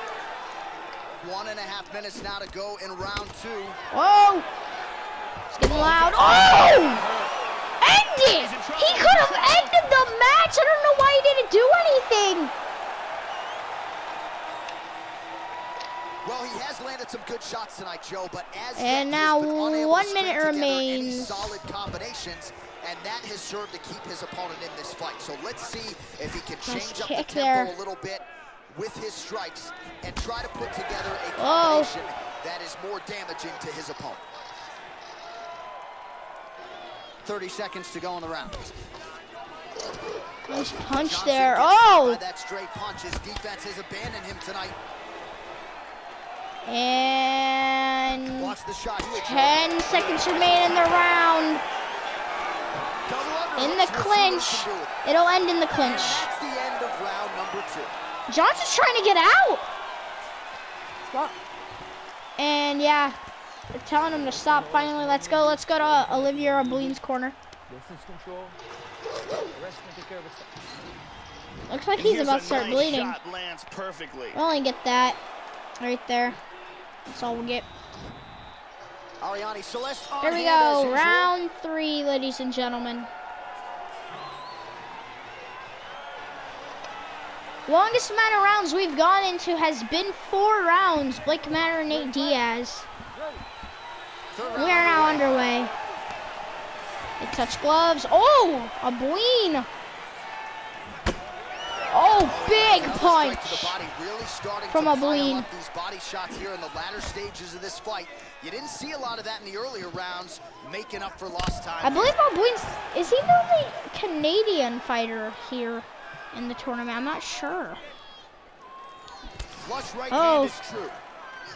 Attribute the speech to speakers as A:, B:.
A: One and a half minutes now to go in round two.
B: whoa. It's getting loud. Oh! End it! He could have ended the match. I don't know why he didn't do anything.
A: Well, he has landed some good shots tonight, Joe, but as
B: And now
A: has been unable
B: one minute remains.
A: solid combinations, and that has served to keep his opponent in this fight. So let's see if he can
B: Nice
A: change up the tempo
B: there.
A: a little bit with his strikes and try to put together a
B: Oh.
A: combination that is more damaging to his opponent. 30 seconds to go in the round.
B: Nice punch
A: Johnson
B: there. Oh!
A: That straight punch, his defense has abandoned him tonight.
B: And
A: Watch the shot
B: 10 seconds remain in the round. In the
A: We'll see what he
B: clinch.
A: can do with it.
B: It'll end in the clinch.
A: that's the end of round number two.
B: Johnson's trying to get out. And yeah, they're telling him to stop finally. Let's go. Let's go to Olivia Abouin's corner.
C: Distance control. Rest and take care of itself.
B: Looks like he's about to start
D: nice
B: bleeding.
D: Shot lands perfectly.
B: We only get that right there. That's all we'll get.
A: Arianny Celeste
B: Here we go. Round three, ladies and gentlemen. Longest amount of rounds we've gone into has been four rounds. Blake Matter and Nate Diaz. We are now underway. They touch gloves. Oh, a Bleen. Oh, big punch.
A: strike to the body, really
B: from a Bleen.
A: These body shots here in the latter stages of this fight. You didn't see a lot of that in the earlier rounds, making up for lost time.
B: I believe Boween's, is he the only Canadian fighter here in the tournament? I'm not sure.
A: Flush right
B: Oh.
A: hand is true.